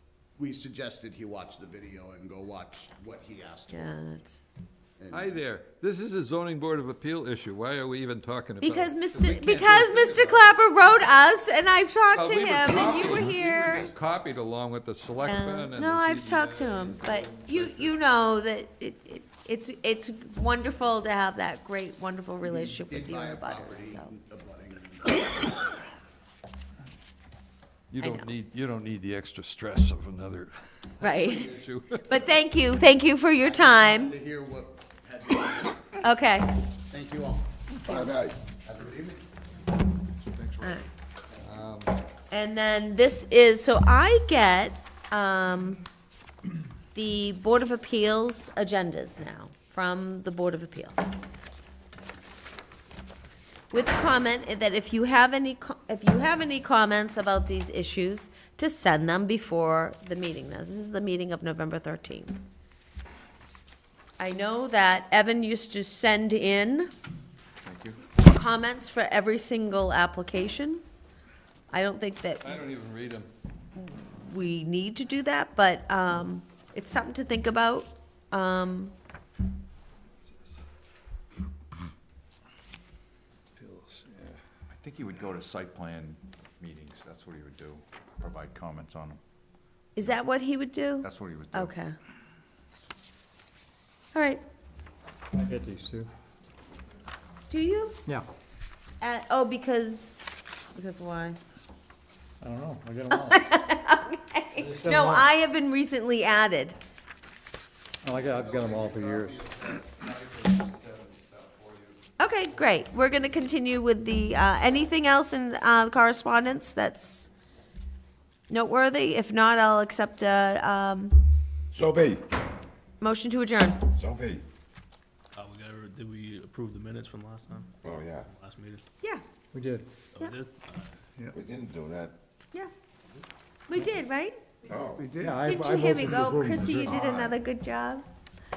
we suggested he watch the video and go watch what he asked for. yeah, it's. Hi there, this is a zoning board of appeal issue, why are we even talking about it? Because we Mr., can't do because Mr. Clapper wrote us, and I've Well, talked to we were him, and copied. you were We here. just Copied along with the Yeah. selectmen and the No, I've talked to CBA. him, but you, you know that it, it- it's, it's wonderful to have that great, wonderful relationship Did with you buy a and the butters, property so. abutting- You I don't know. need, you don't need the extra stress of another Right, issue. but thank you, thank you for your time, uh, To hear what, had- okay. thank you all. Bye-bye. Have a good evening. And then this is, so I get, um, the Board of Appeals agendas now, from the Board of Appeals. With the comment that if you have any, co- if you have any comments about these issues, to send them before the meeting. Now, this is the meeting of November thirteenth. I know that Evan used to send in comments for every single application. I don't think that I don't even read them. we need to do that, but um, it's something to think about. Um, I think he would go to site plan meetings, that's what he would do, provide comments on them, Is that what he would do? that's what he would do. Okay. All right, I get these too. do you? Yeah. Uh, Oh, because, because why? I don't know, I get them all. don't No, know. I have been recently added. Oh, I got, I've got them all for years. Okay, great. We're going to continue with the, uh, anything else in uh, correspondence that's noteworthy? If not, I'll accept a um, So be, motion to adjourn. so be. Uh, we got, did we approve the minutes from last time, Oh, yeah. last meeting? Yeah, We did. Oh, we did? We didn't do that. yeah. We did, right? No. Yeah, I- Didn't I you hear voted me to go, approve. Chrissy, you did another good job?